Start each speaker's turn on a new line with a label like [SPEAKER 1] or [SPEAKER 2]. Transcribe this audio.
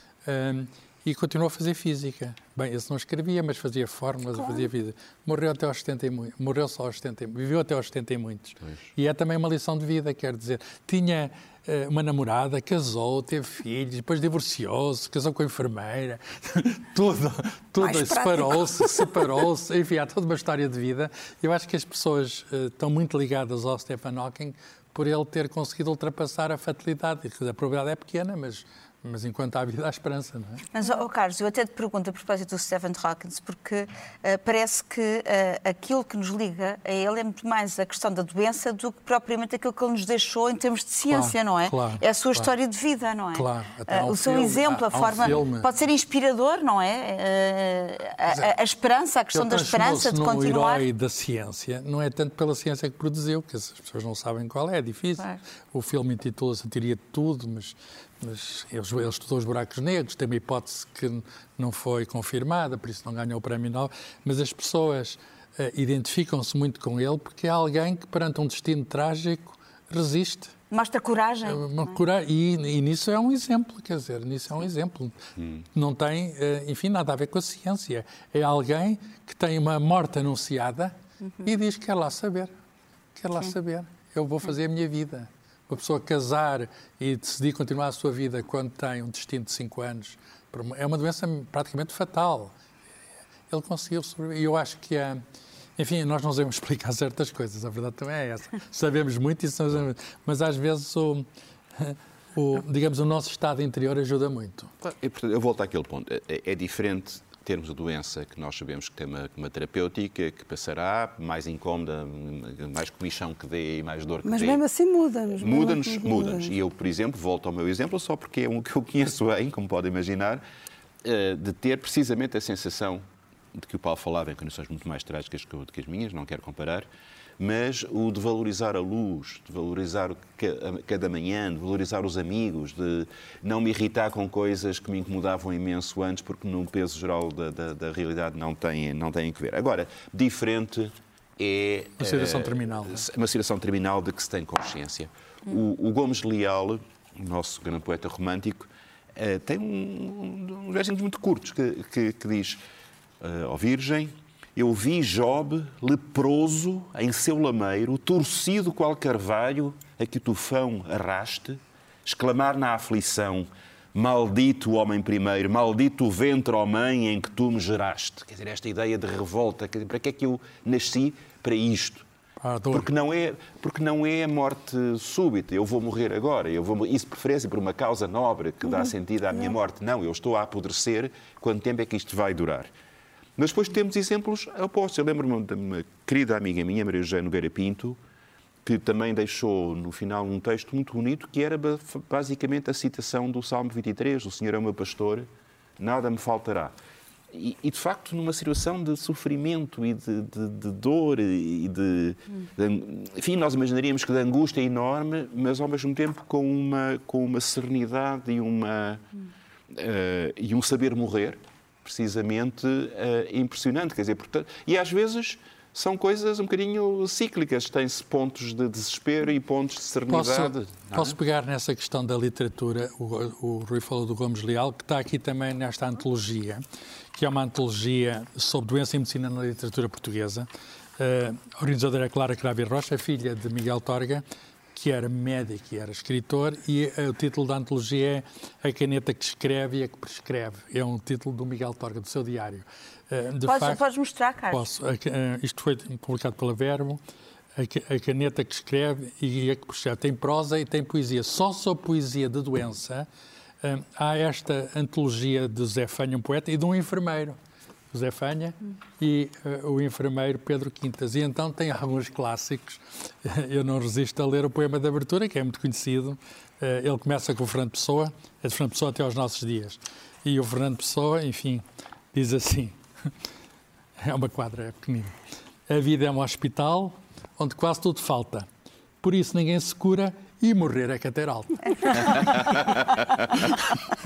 [SPEAKER 1] Um, e continuou a fazer física. Bem, esse não escrevia, mas fazia fórmulas, claro. fazia vida. Morreu até aos 70 e muito, morreu só aos 70, viveu até aos 70 e muitos. Pois. E é também uma lição de vida, quer dizer, tinha uma namorada, casou, teve filhos, depois divorciou-se, casou com a enfermeira, tudo, tudo, separou-se, separou-se, enfim, há toda uma história de vida. Eu acho que as pessoas uh, estão muito ligadas ao Stephen Hawking por ele ter conseguido ultrapassar a fatalidade. A probabilidade é pequena, mas mas enquanto há vida, há esperança, não é?
[SPEAKER 2] Mas, oh, Carlos, eu até te pergunto a propósito do Stephen Hawking, porque uh, parece que uh, aquilo que nos liga a ele é muito mais a questão da doença do que propriamente aquilo que ele nos deixou em termos de ciência,
[SPEAKER 1] claro,
[SPEAKER 2] não é?
[SPEAKER 1] Claro,
[SPEAKER 2] é a sua
[SPEAKER 1] claro.
[SPEAKER 2] história de vida, não é?
[SPEAKER 1] Claro.
[SPEAKER 2] Uh, o seu exemplo, a forma. Um pode ser inspirador, não é? A, a, esperança, a questão da esperança de continuar.
[SPEAKER 1] O herói da ciência não é tanto pela ciência que produziu, que as pessoas não sabem qual é, é difícil. O filme intitula-se A Teoria de Tudo, mas mas ele, ele estudou os buracos negros, tem uma hipótese que não foi confirmada, por isso não ganhou o prémio Nobel, mas as pessoas uh, identificam-se muito com ele porque é alguém que, perante um destino trágico, resiste.
[SPEAKER 2] Mostra coragem.
[SPEAKER 1] Uh, uma coragem e, e, nisso é um exemplo, quer dizer, nisso é um exemplo. Hum. Não tem, uh, enfim, nada a ver com a ciência. É alguém que tem uma morte anunciada uhum. e diz que quer lá saber, quer lá Sim. saber. Eu vou fazer a minha vida uma pessoa casar e decidir continuar a sua vida quando tem um destino de 5 anos, é uma doença praticamente fatal. Ele conseguiu sobreviver. E eu acho que, é, enfim, nós não sabemos explicar certas coisas, a verdade também é essa. Sabemos muito, isso mas às vezes o, o, digamos, o nosso estado interior ajuda muito.
[SPEAKER 3] Eu volto àquele ponto. É, é diferente termos a doença que nós sabemos que tem uma, uma terapêutica, que passará, mais incómoda, mais comichão que dê e mais dor que
[SPEAKER 4] Mas
[SPEAKER 3] dê.
[SPEAKER 4] Mas mesmo assim muda-nos.
[SPEAKER 3] Muda-nos, muda-nos. E eu, por exemplo, volto ao meu exemplo só porque é um que eu conheço bem, como podem imaginar, eh, de ter precisamente a sensação de que o Paulo falava em condições muito mais trágicas que as minhas, não quero comparar, mas o de valorizar a luz, de valorizar cada manhã, de valorizar os amigos, de não me irritar com coisas que me incomodavam imenso antes, porque no peso geral da, da, da realidade não têm, não têm que ver. Agora, diferente é.
[SPEAKER 1] Uma situação uh, terminal.
[SPEAKER 3] Uma situação terminal de que se tem consciência. O, o Gomes Leal, o nosso grande poeta romântico, uh, tem um, um, um muito curtos que, que, que diz: uh, Ó Virgem, eu vi Job leproso em seu lameiro, torcido qual carvalho a que o tufão arraste, exclamar na aflição: Maldito o homem primeiro, maldito o ventre, ó mãe, em que tu me geraste. Quer dizer, esta ideia de revolta, dizer, para que é que eu nasci para isto?
[SPEAKER 1] A dor.
[SPEAKER 3] Porque não, é, porque não é a morte súbita, eu vou morrer agora, eu vou, isso de preferência por uma causa nobre que dá sentido à minha morte. Não, eu estou a apodrecer, quanto tempo é que isto vai durar? Mas depois temos exemplos opostos. Eu lembro-me de uma querida amiga minha, Maria José Nogueira Pinto, que também deixou no final um texto muito bonito, que era basicamente a citação do Salmo 23, o Senhor é o meu pastor, nada me faltará. E, e, de facto, numa situação de sofrimento e de, de, de dor e de, de, Enfim, nós imaginaríamos que de angústia é enorme, mas ao mesmo tempo com uma, com uma serenidade e, uma, uh, e um saber morrer, precisamente, uh, impressionante. Quer dizer, portanto, e às vezes são coisas um bocadinho cíclicas. Tem-se pontos de desespero e pontos de serenidade.
[SPEAKER 1] Posso, é? posso pegar nessa questão da literatura, o, o Rui falou do Gomes Leal, que está aqui também nesta antologia, que é uma antologia sobre doença e medicina na literatura portuguesa. Uh, a organizadora é Clara Cravi Rocha, filha de Miguel Torga, que era médico e era escritor, e uh, o título da antologia é A Caneta que Escreve e a que Prescreve. É um título do Miguel Torga, do seu diário.
[SPEAKER 2] Uh, podes, facto, podes, mostrar, Carlos?
[SPEAKER 1] Posso. isto foi publicado pela Verbo. A, caneta que escreve e a que prescreve. Tem prosa e tem poesia. Só sobre poesia de doença há esta antologia de Zé Fanha, um poeta, e de um enfermeiro, Zé Fanha, e uh, o enfermeiro Pedro Quintas. E então tem alguns clássicos. Eu não resisto a ler o poema de abertura, que é muito conhecido. Uh, ele começa com o Fernando Pessoa, é de Fernando Pessoa até aos nossos dias. E o Fernando Pessoa, enfim, diz assim: é uma quadra, é pequenina. A vida é um hospital onde quase tudo falta. Por isso ninguém se cura e morrer é que